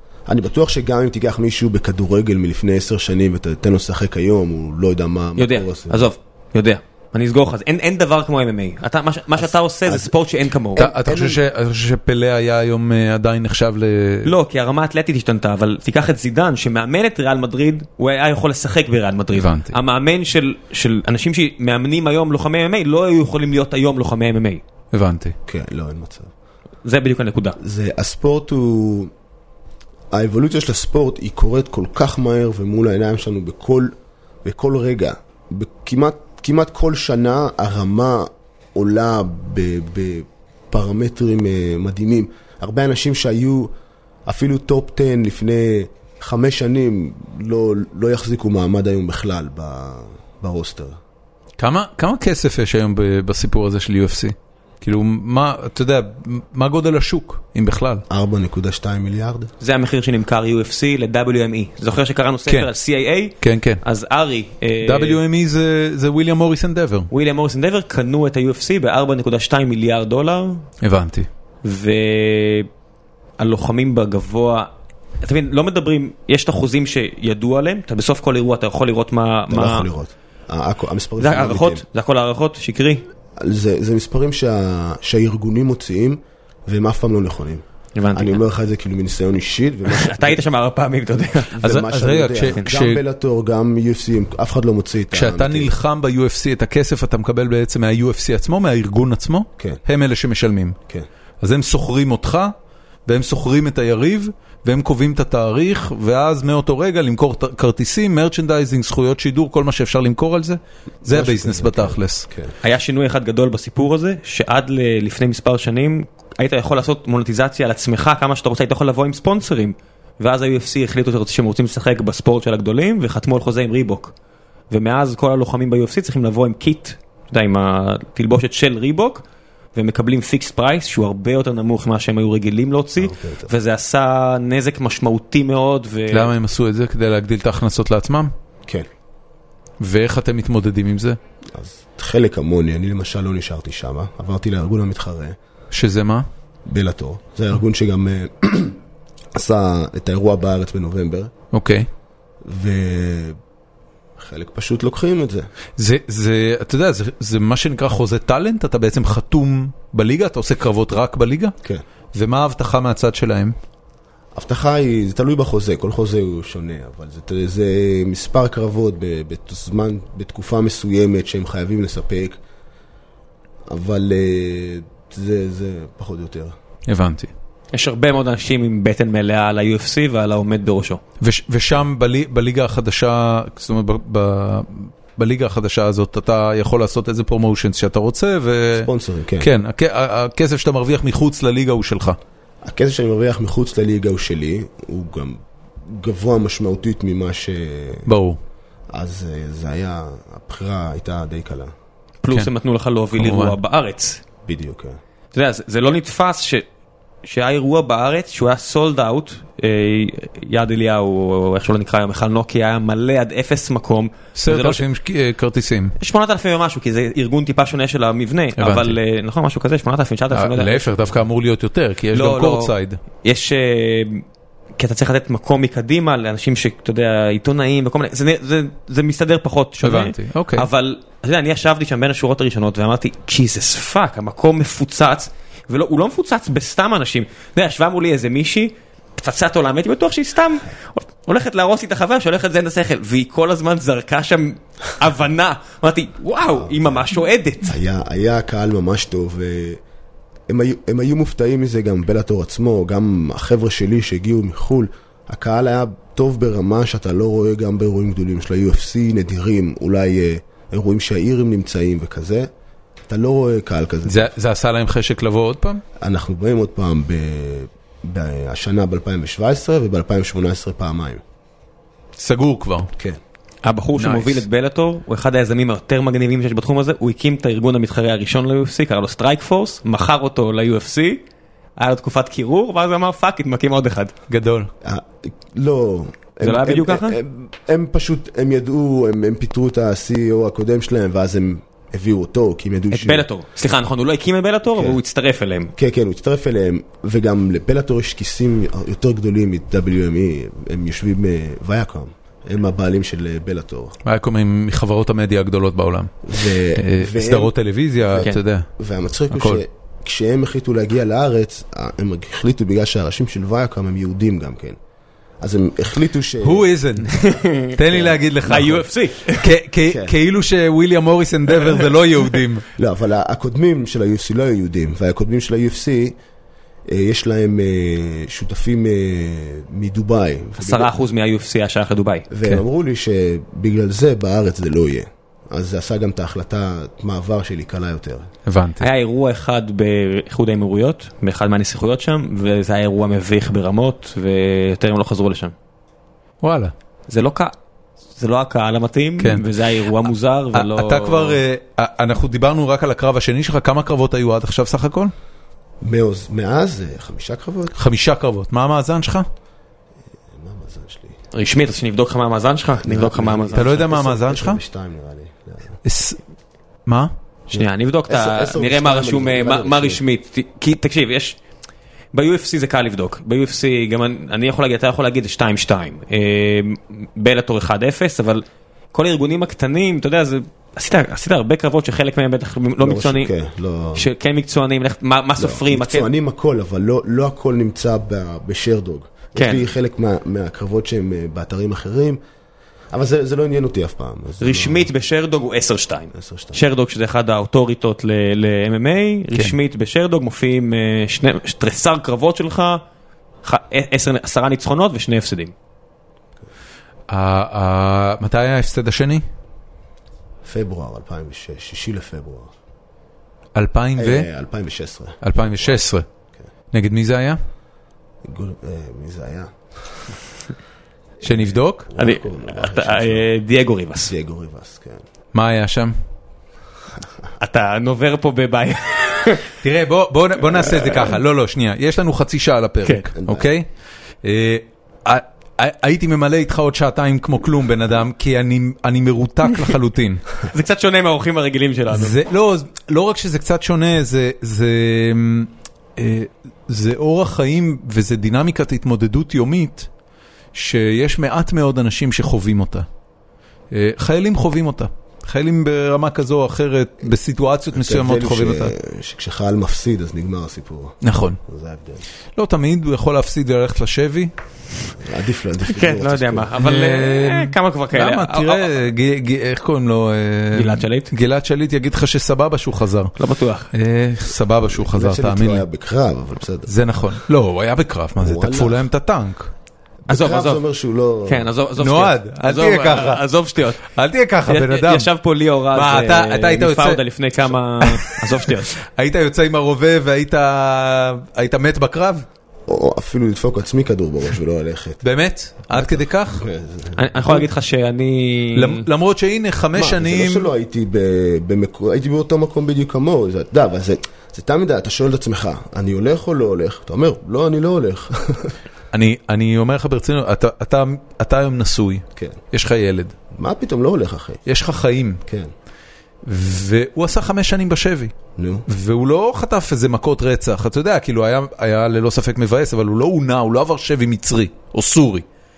אני בטוח שגם אם תיקח מישהו בכדורגל מלפני עשר שנים ותתן לו לשחק היום, הוא לא יודע מה... מה יודע, הוא עושה. עזוב, יודע. אני אסגור לך, אין אין דבר כמו MMA. אתה- מה ש- מה שאתה עושה זה אז- ספורט שאין כמוהו. אתה אתה חושב ש- אתה חושב שפלא היה היום אה, עדיין נחשב ל... לא, כי הרמה האתלטית השתנתה, אבל תיקח את זידן, שמאמן את ריאל מדריד, הוא היה יכול לשחק בריאל מדריד. הבנתי. המאמן של, של אנשים שמאמנים היום לוחמי MMA, לא היו יכולים להיות היום לוחמי MMA. הבנתי. כן, לא, אין מצב. זה בדיוק הנקודה. זה, הספורט הוא... האבולוציה של הספורט היא קורית כל כך מהר ומול העיניים שלנו בכל, בכל רגע. כמעט, כמעט כל שנה הרמה עולה ב- בפרמטרים אה, מדהימים. הרבה אנשים שהיו אפילו טופ 10 לפני חמש שנים לא, לא יחזיקו מעמד היום בכלל ב, ברוסטר. כמה כמה כסף יש היום ב- בסיפור הזה של UFC? כאילו, מה, אתה יודע, מה גודל השוק, אם בכלל? 4.2 מיליארד? זה המחיר שנמכר UFC ל-WME. E. זוכר שקראנו ספר כן. על CIA? כן, כן. אז ארי, אה, WME E זה- זה וויליאם מוריס אנדבר. וויליאם מוריסון דבר, קנו את ה-UFC ב-4.2 מיליארד דולר, הבנתי. והלוחמים בגבוה, אתה מבין, לא מדברים, יש את החוזים שידוע עליהם, אתה בסוף כל אירוע אתה יכול לראות מה... אתה לא מה- יכול לראות. ה- הכ- המספרים זה שלהם הערכות? אמיתיים. זה הכל הערכות? שקרי? זה, זה מספרים שה, שהארגונים מוציאים, והם אף פעם לא נכונים. הבנתי. אני אומר לך את זה כאילו מניסיון אישית, ומה, ש- אתה היית שם ארבע פעמים, אתה יודע. אז- ומה אז שאני רגע, יודע, כש- גם כש- בלאטור, גם UFC, הם- אף אחד לא מוציא את כשאתה האמיתי. נלחם ב-UFC, את הכסף אתה מקבל בעצם מה-UFC עצמו, מהארגון עצמו? כן. הם אלה שמשלמים. כן. אז הם שוכרים אותך, והם שוכרים את היריב, והם קובעים את התאריך, ואז מאותו רגע למכור ת- כרטיסים, מרצ'נדייזינג, זכויות שידור, כל מה שאפשר למכור על זה, זה משהו הביזנס כזה, כן. בתכלס. כן. היה שינוי אחד גדול בסיפור הזה, שעד ל- לפני מספר שנים היית יכול לעשות מונטיזציה על עצמך כמה שאתה רוצה, היית יכול לבוא עם ספונסרים. ואז ה-UFC החליטו שרוצ- שהם רוצים לשחק בספורט של הגדולים, וחתמו על חוזה עם ריבוק. ומאז כל הלוחמים ב-UFC צריכים לבוא עם קיט, אתה יודע, עם התלבושת של ריבוק, ומקבלים פיקס פרייס שהוא הרבה יותר נמוך ממה שהם היו רגילים להוציא, הרבה יותר. וזה עשה נזק משמעותי מאוד. ו... למה הם עשו את זה? כדי להגדיל את ההכנסות לעצמם? כן. ואיך אתם מתמודדים עם זה? אז חלק כמוני, אני למשל לא נשארתי שם, עברתי לארגון המתחרה, שזה מה? בלאטור. זה הארגון שגם אה, עשה את האירוע בארץ בנובמבר, אוקיי. וחלק פשוט לוקחים את זה. זה, זה, אתה יודע, זה, זה מה שנקרא חוזה טאלנט, אתה בעצם חתום בליגה, אתה עושה קרבות רק בליגה, כן. ומה ההבטחה מהצד שלהם? הבטחה היא, זה תלוי בחוזה, כל חוזה הוא שונה, אבל זה, זה מספר קרבות ב- בזמן, בתקופה מסוימת שהם חייבים לספק, אבל אה, זה, זה פחות או יותר. הבנתי. יש הרבה מאוד אנשים עם בטן מלאה על ה-UFC ועל העומד בראשו. וש, ושם בלי, בליגה החדשה, זאת אומרת, ב, ב, בליגה החדשה הזאת אתה יכול לעשות איזה פרומושנס שאתה רוצה, ו... ספונסרים, כן. כן, הכ, ה- הכסף שאתה מרוויח מחוץ לליגה הוא שלך. הכסף שאני מרוויח מחוץ לליגה הוא שלי, הוא גם גבוה משמעותית ממה ש... ברור. אז אה, זה היה, הבחירה הייתה די קלה, פלוס כן. הם נתנו לך להוביל כמובן. אירוע בארץ. בדיוק. כן. אתה יודע, זה, זה לא נתפס ש... שהיה אירוע בארץ שהוא היה סולד אאוט, אה, יד אליהו, או איך שהוא לא נקרא היום, היכל נוקי היה מלא עד אפס מקום. וזה עשרת לא ש- אלפים ש- אה, כרטיסים. 8,000 ומשהו, כי זה ארגון טיפה שונה של המבנה, הבנתי. אבל אה, נכון, משהו כזה, 8,000, 9,000, לא אה, יודע. להפך, דווקא אמור להיות יותר, כי יש לא, גם לא. קורטסייד. יש... אה, כי אתה צריך לתת מקום מקדימה לאנשים שאתה יודע, עיתונאים וכל מיני, זה, נ- זה, זה מסתדר פחות שווה. הבנתי, אוקיי. אבל, אתה יודע, אני ישבתי שם בין השורות הראשונות ואמרתי, ג'יזוס פאק, המקום מפוצץ, והוא לא מפוצץ בסתם אנשים. אתה יודע, ישבה מולי איזה מישהי, פצצת עולם, הייתי בטוח שהיא סתם הולכת להרוס לי את החבר שהולכת לזיין את השכל, והיא כל הזמן זרקה שם הבנה. אמרתי, וואו, היא ממש אוהדת. היה, היה קהל ממש טוב, והם היו, הם היו מופתעים מזה גם בלאטור עצמו, גם החבר'ה שלי שהגיעו מחו"ל, הקהל היה טוב ברמה שאתה לא רואה גם באירועים גדולים של ה-UFC, נדירים, אולי אה, אירועים שהאירים נמצאים וכזה, אתה לא רואה קהל כזה. זה, זה עשה להם חשק לבוא עוד פעם? אנחנו באים עוד פעם ב... ב- השנה ב-2017 וב-2018 פעמיים. סגור כבר. כן. הבחור Nice. שמוביל את בלאטור הוא אחד היזמים היותר מגניבים שיש בתחום הזה הוא הקים את הארגון המתחרה הראשון ל-UFC קרא לו סטרייק פורס מכר אותו ל-UFC. היה לו תקופת קירור ואז הוא אמר פאק it מקים עוד אחד. גדול. ה- אה, לא, זה הם- לא היה הם- בדיוק ככה? הם- הם- הם פשוט, הם ידעו, הם הם פיטרו את ה-CEO הקודם שלהם, ואז הם הביאו אותו, כי הם ידעו את בלאטור. סליחה, נכון, הוא לא הקים את בלאטור, אבל הוא הצטרף אליהם. כן, כן, הוא הצטרף אליהם, וגם לבלאטור יש כיסים יותר גדולים מ-WME, הם יושבים בוויאקום, הם הבעלים של אה, בלאטור. היה כל מיני מחברות המדיה הגדולות בעולם. ו- אה, והם- סדרות טלוויזיה, כן. אתה יודע. והמצחיק הוא הכל. שכשהם החליטו להגיע לארץ, אה, הם החליטו בגלל שהראשים של ויאקום הם יהודים גם כן. אז הם החליטו ש... Who isn't? תן לי להגיד לך. ה-UFC. כ- כ- כן. כאילו שוויליאם מוריס אנד דבר זה לא יהודים. לא, אבל הקודמים של ה-UFC לא היו יהודים, והקודמים של ה-UFC, אה, יש להם אה, שותפים אה, מדובאי. 10% מה-UFC היה שייך לדובאי. והם אמרו לי שבגלל זה בארץ זה לא יהיה. אז זה עשה גם את ההחלטה, את מעבר שלי קלה יותר. הבנתי. היה אירוע אחד באיחוד האמירויות, באחד מהנסיכויות שם, וזה היה אירוע מביך ברמות, ויותר הם לא חזרו לשם. וואלה. זה לא קה... זה לא הקהל המתאים, כן. וזה היה אירוע מוזר, לא- ולא... אתה כבר, אה, אנחנו דיברנו רק על הקרב השני שלך, כמה קרבות היו עד עכשיו סך הכל? מאז, מאז אה, חמישה קרבות? חמישה קרבות. מה המאזן שלך? מה המאזן שלי? רשמית, אז שנבדוק לך מה המאזן שלך? נבדוק לך מה המאזן. אתה לא יודע מה עשר- המאזן שלך? 22 נראה לי. לא. עש- מה? שנייה, נבדוק את ה... עשר- עשר נראה מה ושתיים, רשום, אני- לא אה, מה אני- מה אני- רשמית. ת- כי תקשיב, יש... ב-UFC זה קל לבדוק. ב-UFC גם אני- אני יכול להגיד, אתה יכול להגיד זה 2-2. אה, בלאטור 1-0, אבל כל הארגונים הקטנים, אתה יודע, זה... עשית, עשית הרבה קרבות שחלק מהם בטח לא לא מקצוענים, רשום, כן, לא... שכן מקצוענים, לך- מה מה סופרים, מה כן- מקצוענים הכל, אבל לא- לא הכל נמצא ב- בשרדוג. כן. יש לי חלק מה- מהקרבות שהם אה, באתרים אחרים, אבל זה זה לא עניין אותי אף פעם. אז זה לא- רשמית בשרדוג הוא 10-2. 10-2. שרדוג שזה אחד האוטוריטות ל-MMA, כן. רשמית בשרדוג מופיעים אה, שני- תריסר קרבות שלך, ח- אה, עשר- עשרה ניצחונות ושני הפסדים. ה- ה- מתי היה ההפסד השני? פברואר 2006, 6 לפברואר. 2000 ו... אה, כן. 2016. 2016. נגד מי זה היה? גול- אה, מי זה היה? שנבדוק? אני- איך קוראים לו? אתה- אה, דייגו ריבס, דייגו ריבס, כן. מה היה שם? אתה נובר פה בבעיה. תראה, בוא, בוא, נ- בוא נעשה את זה ככה. לא, לא, שנייה. יש לנו חצי שעה על הפרק, כן. אוקיי? אה, ה- ה- הייתי ממלא איתך עוד שעתיים כמו כלום, בן אדם, כי אני, אני מרותק לחלוטין. זה קצת שונה מהאורחים הרגילים שלנו. זה, לא, זה- לא רק שזה קצת שונה, זה, זה, אה, זה אורח חיים וזה דינמיקת התמודדות יומית שיש מעט מאוד אנשים שחווים אותה. אה, חיילים חווים אותה. חיילים ברמה כזו או אחרת, בסיטואציות מסוימת ההבדל הוא חווים ש- אותה. שכשחייל מפסיד אז נגמר הסיפור, נכון. זה ההבדל. לא תמיד, הוא יכול להפסיד וללכת לשבי. עדיף לו, עדיף לו. כן, לא יודע מה, אבל אה, אה, כמה כבר כאלה. למה? אה, אה, תראה, ג- ג- איך קוראים לו? אה, גלעד שליט? גלעד שליט יגיד לך שסבבה שהוא חזר. לא בטוח. אה, סבבה שהוא חזר, תאמין לא לי. היה בקרב, אבל בסדר. זה נכון. לא, הוא היה בקרב, מה זה, הוא תקפו הלך. להם את הטנק. עזוב, בקרב זה עזוב. אומר שהוא לא... כן, עזוב, עזוב נועד, שטויות. אל עזוב, תהיה ככה. אה, עזוב שטויות. אל תהיה ככה, בן אדם. ישב פה ליאור רז, מה, אתה- אה, אתה היית יוצא- מפאודה לפני כמה... עזוב שטויות. היית יוצא עם הרובה והיית היית מת בקרב? או אפילו לדפוק עצמי כדור בראש ולא ללכת. באמת? עד כדי כך? כן, זה- אני אני יכול להגיד לך שאני... למ- למרות שהנה, חמש מה, שנים... זה לא שלא הייתי ב- במקום, הייתי באותו מקום בדיוק כמוהו, זה- אתה יודע, אבל זה, זה תמיד, אתה שואל את עצמך, אני הולך או לא הולך? אתה אומר, לא, אני לא הולך. אני- אני אומר לך ברצינות, אתה- אתה- אתה היום נשוי, כן. יש לך ילד, מה פתאום לא הולך אחי? יש לך חיים, כן. והוא עשה חמש שנים בשבי. נו. והוא לא חטף איזה מכות רצח, אתה יודע, כאילו היה, היה ללא ספק מבאס, אבל הוא לא עונה, הוא לא עבר שבי מצרי או סורי.